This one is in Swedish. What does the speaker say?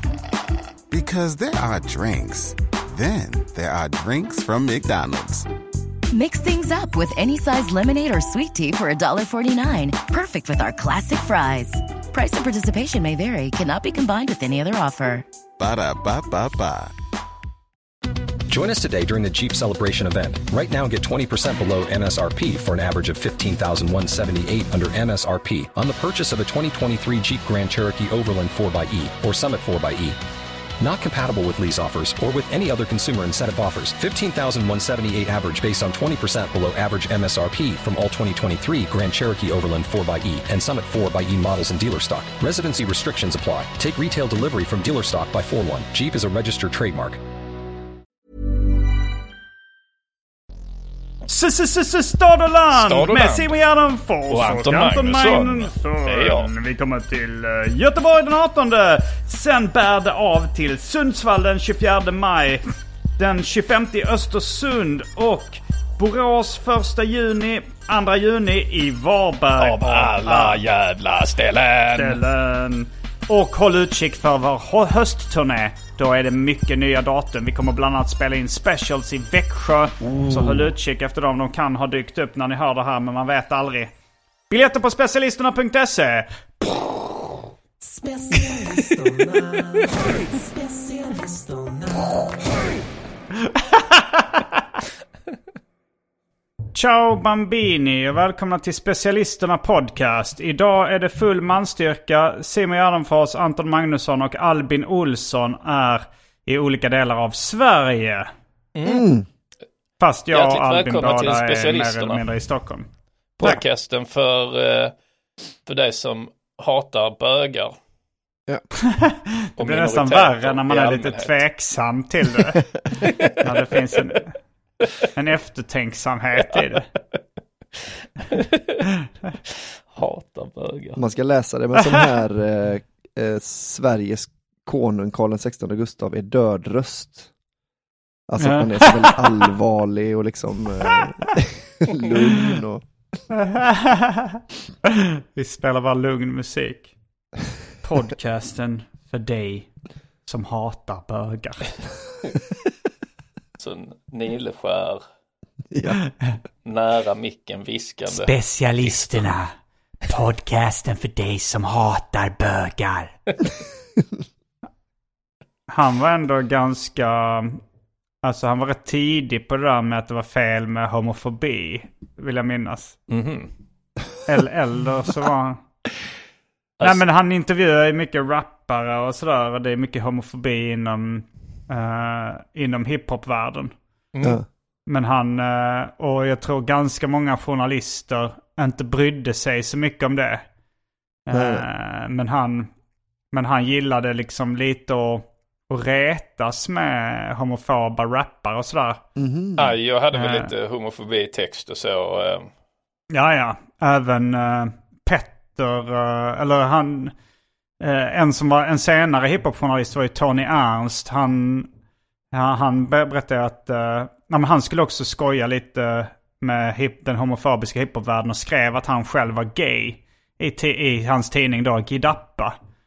Because there are drinks, then there are drinks from McDonald's. Mix things up with any size lemonade or sweet tea for $1.49. Perfect with our classic fries. Price and participation may vary, cannot be combined with any other offer. Ba da ba ba ba. Join us today during the Jeep Celebration event. Right now, get 20% below MSRP for an average of 15178 under MSRP on the purchase of a 2023 Jeep Grand Cherokee Overland 4xE or Summit 4xE. Not compatible with lease offers or with any other consumer incentive offers. 15,178 average based on 20% below average MSRP from all 2023 Grand Cherokee Overland 4xE and Summit 4xE models in dealer stock. Residency restrictions apply. Take retail delivery from dealer stock by 4 1. Jeep is a registered trademark. Stad och land med. Simon Gärdenfors Och Anton Anton Magnusson. Vi kommer till eh, Göteborg den 18. Sen bär det av till Sundsvall den 24 maj. Den 25 i Östersund och Borås 1 juni, 2 juni i Varberg. Av alla jävla ställen. ställen. Och håll utkik för vår hö- höstturné. Då är det mycket nya datum. Vi kommer bland annat spela in specials i Växjö. Så håll utkik efter dem. De kan ha dykt upp när ni hör det här, men man vet aldrig. Biljetter på specialisterna.se. Specialisterna, specialisterna. Ciao Bambini och välkomna till Specialisterna Podcast. Idag är det full manstyrka. Simon Gärdenfors, Anton Magnusson och Albin Olsson är i olika delar av Sverige. Fast jag Hjärtligt och Albin båda är mer eller mindre i Stockholm. Podcasten för, eh, för dig som hatar bögar. Ja. Det blir nästan värre när man är lite tveksam till det. när det finns en, en eftertänksamhet i det. Hatar bögar. Man ska läsa det med sån här eh, eh, Sveriges konung Karl XVI Gustav är död röst. Alltså att man är så väldigt allvarlig och liksom eh, lugn och Vi spelar bara lugn musik. Podcasten för dig som hatar bögar. Så en nilskär, ja. nära micken viskande. Specialisterna. Podcasten för dig som hatar bögar. Han var ändå ganska... Alltså han var rätt tidig på det där med att det var fel med homofobi. Vill jag minnas. Mhm. Eller, eller så var han... Nej men han intervjuar ju mycket rappare och sådär. Och det är mycket homofobi inom, uh, inom hiphopvärlden. Ja. Men han, eh, och jag tror ganska många journalister inte brydde sig så mycket om det. Eh, Men han, men han gillade liksom lite att, att retas med homofoba rappare och sådär. Mhm. Ja, jag hade väl Eh. lite homofobi-text och så. eh, Ja, ja. Även uh, Petter, eh, eller han... eh, en som var en senare hiphopjournalist var ju Tony Ernst. Han, ja, han ber- berättade att men han skulle också skoja lite med hip, den homofobiska hiphopvärlden och skrev att han själv var gay i, i hans tidning då, Gidappa.